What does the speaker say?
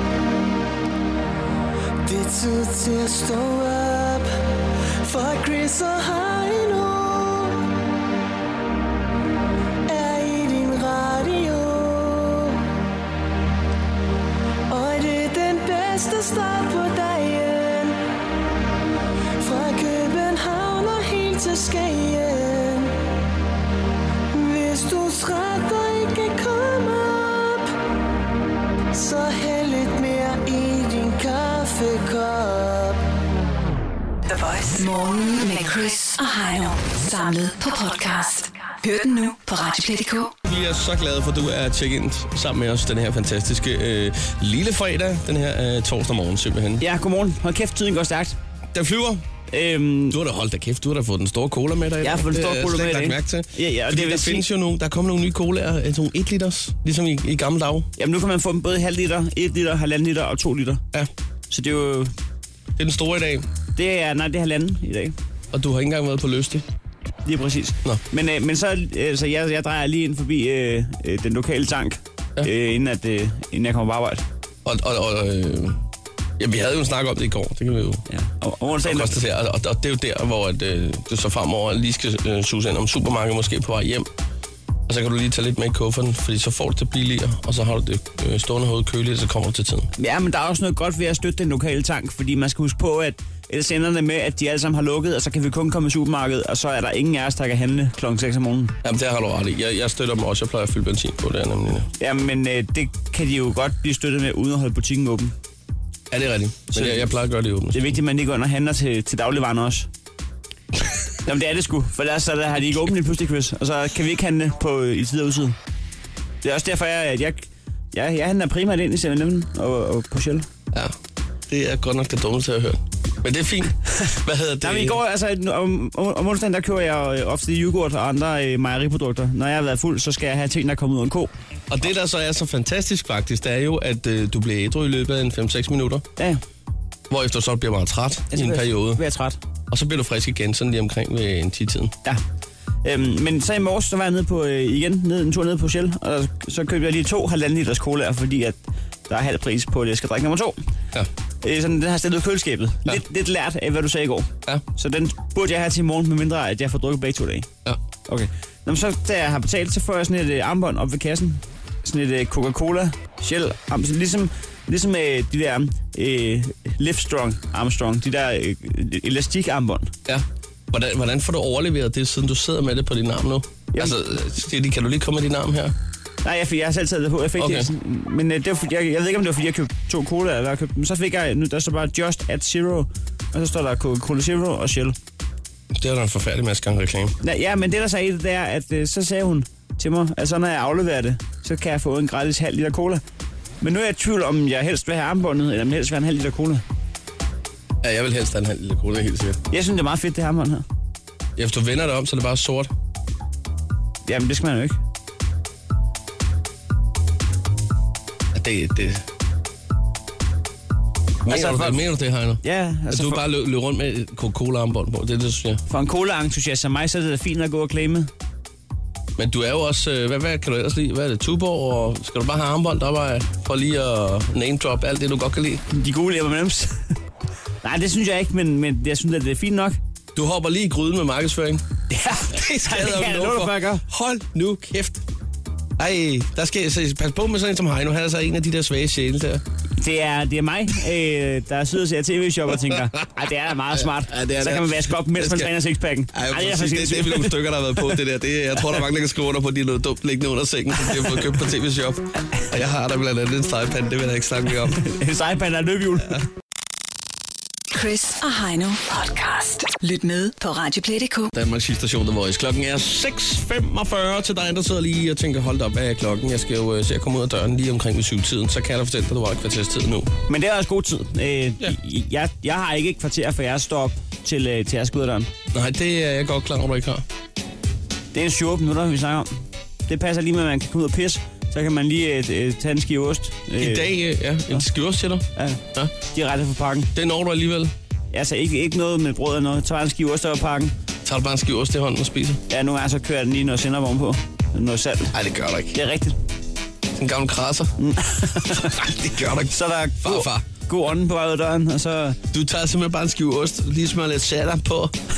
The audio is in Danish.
altid til at stå op For Chris og Heino Er i din radio Og det er den bedste start på dagen Fra København og helt til Skagen Hvis du er træt og ikke kan komme op Så hæld lidt mere i din kaffekop The Voice. Morgen med Chris og Heino. Samlet på podcast. Hør den nu på Radioplay.dk. Vi er så glade for, at du er tjekket ind sammen med os den her fantastiske øh, lille fredag, den her øh, torsdag morgen simpelthen. Ja. Ja, godmorgen. Hold kæft, tiden går stærkt. Den flyver. Øhm, Du har da holdt da kæft, du har da fået den store cola med dig. i Jeg har dag. fået den Det store har cola slet med ikke i dag. lagt mærke til. Ja, ja, og Fordi det vil der sige- findes jo nogle, der er kommet nogle nye colaer, øh, nogle 1 liters, ligesom i, i gamle dage. jamen, nu kan man få dem både halv liter, 1 liter, halvanden liter og 2 liter. Ja, Så det er jo... det er den store i dag, Det er, nej, det er halvanden i dag. og du har ikke engang været på løste. Lige præcis. Nå. Men, øh, men så, øh, så jeg, jeg drejer lige ind forbi øh, øh, den lokale tank, Ja. ja. øh, inden, at, øh, inden jeg kommer på arbejde. Og, og, og øh, ja, vi havde jo en snak om det i går, det kan vi jo Ja. Og, og onsdagen, og konstatere. Og, og, og det er jo der, hvor at, øh, du så fremover lige skal øh, suse ind om supermarkedet, måske på vej hjem. Og så kan du lige tage lidt med i kufferten, fordi så får du det billigere, og så har du det øh, stående hoved køligt, og så kommer du til tiden. Ja, men der er også noget godt ved at støtte den lokale tank, fordi man skal huske på, at ellers ender det med, at de alle sammen har lukket, og så kan vi kun komme i supermarkedet, og så er der ingen af os, der kan handle kl. 6 om morgenen. Jamen, det har du ret i. Jeg, jeg støtter dem også. Jeg plejer at fylde benzin på der nemlig. Ja, men øh, det kan de jo godt blive støttet med, uden at holde butikken åben. Ja, det er rigtigt. Men jeg, jeg plejer at gøre det åbent. Det er vigtigt, at man lige går ind og handler til, til dagligvarerne også. Jamen det er det sgu, for ellers så har de ikke åbent lige pludselig, Chris. Og så kan vi ikke handle på, øh, i tid og udside. Det er også derfor, jeg, at jeg, jeg, jeg handler primært ind i 7 og, og på Shell. Ja. Det er godt nok det dummeste, jeg har hørt. Men det er fint. Hvad hedder det? Nej, men i går, altså nu- om, om, om onsdagen, der køber jeg øh, ofte yoghurt og andre øh, mejeriprodukter. Når jeg har været fuld, så skal jeg have ting, der er kommet ud af en ko. Og det, der så er så fantastisk faktisk, det er jo, at øh, du bliver ædru i løbet af en 5-6 minutter, Ja, hvorefter du så bliver meget træt i altså, en periode. Jeg er træt. Og så bliver du frisk igen, sådan lige omkring ved en 10-tiden. Ja. Øhm, men så i morges, så var jeg nede på, øh, igen, ned, en tur ned på Shell, og så købte jeg lige to halvanden liters cola, fordi at der er halv pris på, at jeg skal drikke nummer to. Ja. Øh, sådan, den har jeg stillet ud i køleskabet. Ja. Ja. Lidt, lidt lært af, hvad du sagde i går. Ja. Så den burde jeg have til i morgen, medmindre at jeg får drukket begge to dage. Ja. Okay. Nå, men så da jeg har betalt, så får jeg sådan et øh, armbånd op ved kassen. Sådan et øh, Coca-Cola Shell armbånd. Ligesom, ligesom øh, de der øh, Livestrong Armstrong, de der øh, elastik armbånd. ja. Hvordan, hvordan får du overleveret det, siden du sidder med det på din arm nu? Jamen. Jamen- Altså, Stilly, kan du lige komme med din arm her? Nej, jeg, fik, jeg har selv taget det på. Jeg fik Okay. okay. det, sådan- men øh, det var, fordi- jeg, jeg ved ikke, om det var, fordi jeg købte to cola, eller hvad jeg købte. Men så fik jeg, nu der står bare Just at Zero, og så står der Coca-Cola Zero og Shell. Det er da en forfærdelig masse gange reklame. Nej, ja, men det der sagde det, det er, at øh, så sagde hun til mig, at så når jeg afleverer det, så kan jeg få en gratis halv liter cola. Men nu er jeg i tvivl om, jeg helst vil have armbåndet, eller om jeg helst vil have en halv liter cola. Ja, jeg vil helst have en halv lille cola, helt sikkert. Jeg synes, det er meget fedt, det her armbånd her. Ja, hvis du vender det om, så er det bare sort. Jamen, det skal man jo ikke. Ja, det, det... Mener, Altså, altså, du, for- det? Mener du det, Heino? Ja, Altså, altså du for, bare løb, løb rundt med et Coca-Cola-armbånd på, det er det, du siger. for en cola-entusiast som mig, så er det da fint at gå og klemme. Men du er jo også... øh, Hvad, hvad kan du ellers lide? Hvad er det? Tuborg? Og skal du bare have armbånd op af, for lige at name-drop alt det, du godt kan lide? De gode lever med dem. Nej, det synes jeg ikke, men, men jeg synes, at det er fint nok. Du hopper lige i gryden med markedsføring. Ja, Det skal det jeg kan jeg love love dig for, for. jeg gør. Hold nu kæft. Ej, der skal så pas på med sådan en som Heino. Han er så en af de der svage sjæle der. Det er, det er mig, øh, der sidder og ser tv-shop og tænker, ej, det er da meget smart. Ja, det er så det. kan man vaske op, Det mens man skal- træner sixpacken. Ej, Ej, det er det, det, det er vi nogle stykker, der har været på det der. Det, jeg tror, der er mange, der kan skrive under på, at de er noget dumt liggende under sengen, som de har fået købt på tv-shop. Og jeg har der blandt andet en stegepande, det vil jeg ikke snakke mere om. En sejpand og løbhjul. Ja. Chris og Heino podcast. Lyt med på Radioplay.dk. Danmarks station, The Voice. Klokken er 6.45 til dig, der sidder lige og tænker, hold da op, hvad er klokken? Jeg skal jo øh, se at komme ud af døren lige omkring ved syvtiden, så kan jeg da fortælle dig, at du har et kvarters tid nu. Men det er også god tid. Øh, ja. jeg, jeg har ikke et kvarter, for jeg står op til, øh, til Askeuderen. Nej, det er jeg godt klar over, du ikke har. Det er 7 minutter, vi snakker om. Det passer lige med, at man kan komme ud og pisse. Så kan man lige øh, øh, tage en skive ost. Øh, I dag, øh, ja, en skivers til dig. Ja, Ja, direkte fra pakken. det når du alligevel. Altså ikke, ikke noget med brød eller noget. Så bare en skive ost over pakken. Tager du bare en skive ost i hånden og spiser? Ja, nogle gange så kører jeg den lige noget sendervogn på. Noget salt. Nej, det gør du ikke. Det er rigtigt. En gammel krasser. Nej, det gør du ikke. Så er der Farfar. god ånden på vej ud af døren, og så... Du tager simpelthen bare en skive ost, lige smører lidt satter på.